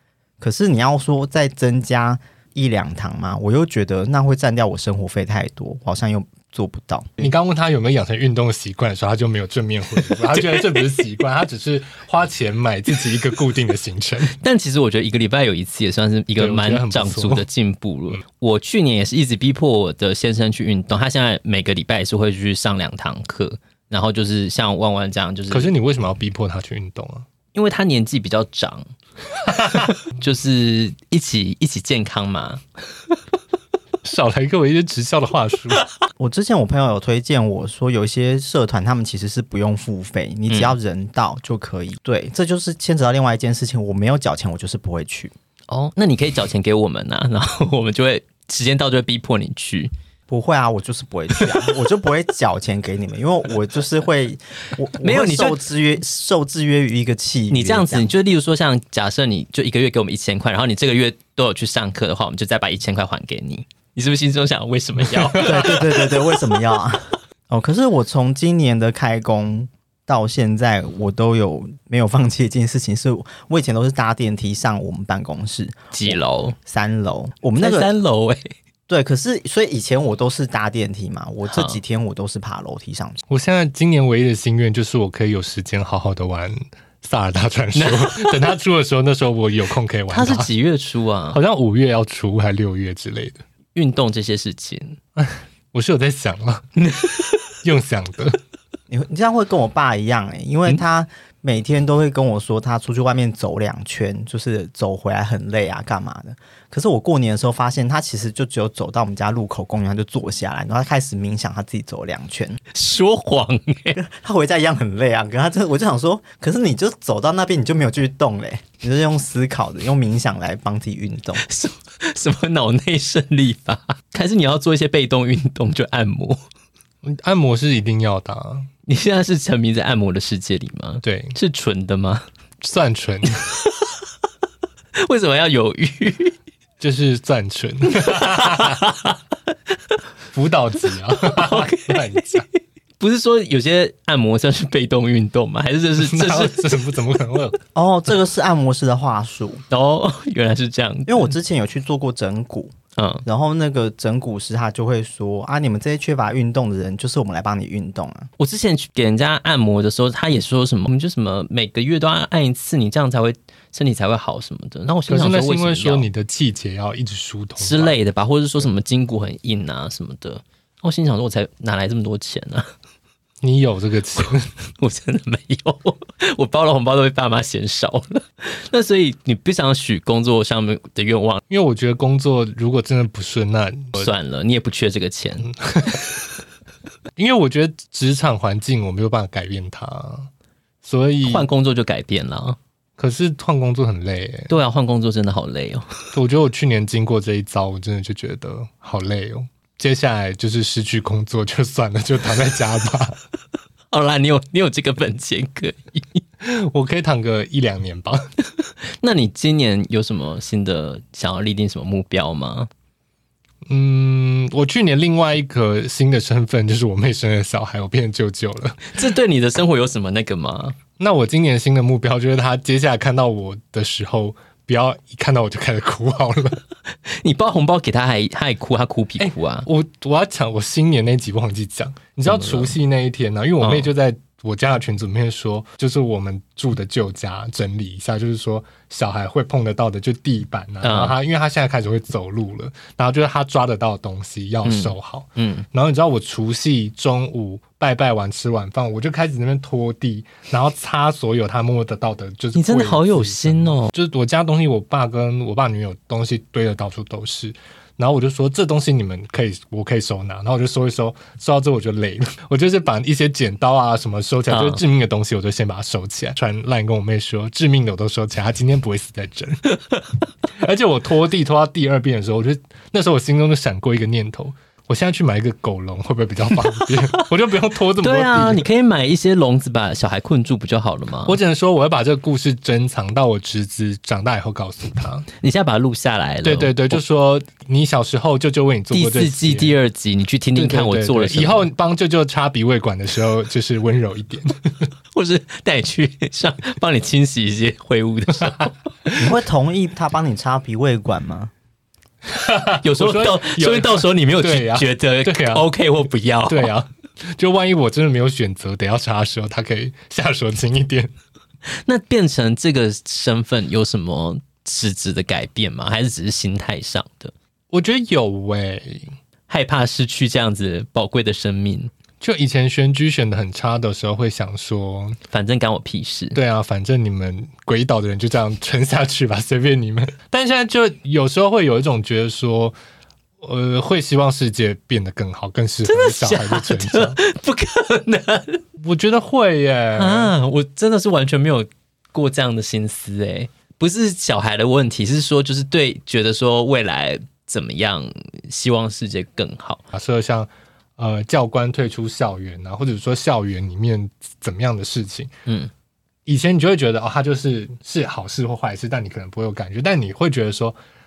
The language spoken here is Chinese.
可是你要说再增加一两堂嘛，我又觉得那会占掉我生活费太多，我好像又做不到。你刚问他有没有养成运动习惯的时候，他就没有正面回复，他觉得这不是习惯，他只是花钱买自己一个固定的行 程。但其实我觉得一个礼拜有一次也算是一个对我觉得很蛮不嗯长足的进步了。 我去年也是一直逼迫我的先生去运动，他现在每个礼拜也是会去上两堂课，然后就是像万万这样，就是可是你为什么要逼迫他去运动啊？因为他年纪比较 长，就是一起一起健康嘛。少来给我一些直销的话术。我之前我朋友有推荐我说，有一些社团他们其实是不用付费，你嗯只要人到就可以。对，这就是牵扯到另外一件事情，我没有缴钱，我就是不会去。哦，那你可以缴钱给我们呐、 然后我们就会时间到就会逼迫你去。不会啊，我就是不会去啊，我就不会缴钱给你们，因为我就是会，我没有我会你就受制约，受制约于一个契约。你这样子，你就例如说像假设你就一个月给我们一千块，然后你这个月都有去上课的话，我们就再把一千块还给你。你是不是心中想为什么 要？对对对对对，为什么要啊？ 哦，可是我从今年的开工到现在，我都有没有放弃一件事情，是我以前都是搭电梯上我们办公室几楼？三楼，我我们那个三楼哎、对，可是所以以前我都是搭电梯嘛，我这好几天我都是爬楼梯上去。我现在今年唯一的心愿就是我可以有时间好好的玩《萨尔 达传说》，等它出的时候，那时候我有空可以玩他它。是几月出啊？好像五月要出，还六月之类的。运动这些事情，我是有在想了，用想的，你会你这样会跟我爸一样哎、因为他每天都会跟我说他出去外面走两圈，就是走回来很累啊，干嘛的。可是我过年的时候发现，他其实就只有走到我们家路口公园，他就坐下来，然后他开始冥想，他自己走两圈。 说谎哎、他回家一样很累啊，可是他这我就想说，可是你就走到那边你就没有继续动嘞、你就是用思考的，用冥想来帮自己运动。什什么脑内胜利法？还是你要做一些被动运动，就按摩？按摩是一定要的、啊，你现在是沉迷在按摩的世界里吗？对，是纯的吗？算唇为什么要犹豫？就是算 唇，辅导级啊，乱讲，不是说有些按摩算是被动运动吗？还是这 是这那是这不怎么可能会有？哦，这个是按摩师的话术，哦，原来是这样子。因为我之前有去做过整骨，嗯，然后那个整骨师他就会说啊，你们这些缺乏运动的人，就是我们来帮你运动啊。 我之前去给人家按摩的时候，他也说什么，我们就什么每个月都要按一次，你这样才会身体才会好什么的。那我可心是想那说，是因为为什么说要你的气节要一直疏通吧啊之，类的吧，或者是说什么筋骨很硬啊什么的。我心想说，我才哪来这么多钱呢、 啊？你有这个 词，我真的没有， 我包的红包都被爸妈嫌少了。 那所以你不想许工作上面的愿望，因为我觉得工作如果真的不顺，那算了，你也不缺这个钱。因为我觉得职场环境我没有办法改变它，所以换工作就改变了。啊可是换工作很累、欸，对啊，换工作真的好累哦。 我觉得我去年经过这一遭，我真的就觉得好累哦。接下来就是失去工作就算了，就躺在家吧。 好啦，你有你有这个本钱可以。我可以躺个一两年吧。那你今年有什么新的想要立定什么目标吗？嗯，我去年另外一个新的身份就是我妹生了小孩，我变成舅舅了。这对你的生活有什么那个吗？那我今年新的目标就是她接下来看到我的时候，不要一看到我就开始哭好了。你包红包给他还他还哭，他哭屁哭啊！我我要讲我新年那集忘记讲，你知道除夕那一天啊呢、因为我妹就在我家的群组里面说，就是我们住的旧家整理一下，就是说小孩会碰得到的就地板啊，嗯然后她因为她现在开始会走路了，然后就是她抓得到的东西要收好。嗯，然后你知道我除夕中午拜拜完吃晚饭，我就开始在那边拖地，然后擦所有她摸得到的，就是你真的柜子好有心哦。就是我家东西，我爸跟我爸女友东西堆的到处都是。然后我就说这东西你们可以，我可以收拿。然后我就收一收，收到之后我就累了， 我就是把一些剪刀啊什么收起来，嗯就是致命的东西我就先把它收起来。传烂跟我妹说，致命的我都收起来，她今天不会死在这儿。 而且我拖地拖到第二遍的时候，我就那时候我心中就闪过一个念头。我现在去买一个狗笼会不会比较方 便？我就不用拖这么多地。对啊，你可以买一些笼子把小孩困住不就好了吗？我只能说，我要把这个故事珍藏到我侄子长大以后告诉他。你现在把它录下来了。对对对，就说你小时候舅舅为你做第过这四季些第二集，你去听听对对看我对做了对什么，以后帮舅舅插鼻胃管的时候，就是温柔一 点。或是带你去上帮你清洗一些灰污的时候，你会同意他帮你插鼻胃管吗？ 有时候我说到， 有所以到时候你没有对觉啊觉得对啊 OK 或不要，对啊，就万一我真的没有选择，得要插的时候，他可以下手轻一点。 那变成这个身份有什么实质的改变吗？还是只是心态上的 我觉得有欸喂、害怕失去这样子宝贵的生命？就以前选举选的很差的时候，会想说，反正干我屁事。对啊，反正你们鬼岛的人就这样撑下去吧， 随便你们。但现在就有时候会有一种觉得说，呃，会希望世界变得更好，更适合小孩的成长。 不可能我觉得会耶、啊！我真的是完全没有过这样的心思诶、不是小孩的问题，是说就是对觉得说未来怎么样，希望世界更好。假设像呃教官退出校园啊，或者说校园里面怎么样的事情，嗯，以前你就会觉得哦，它就是是好事或坏事，但你可能不会有感觉，但你会觉得说。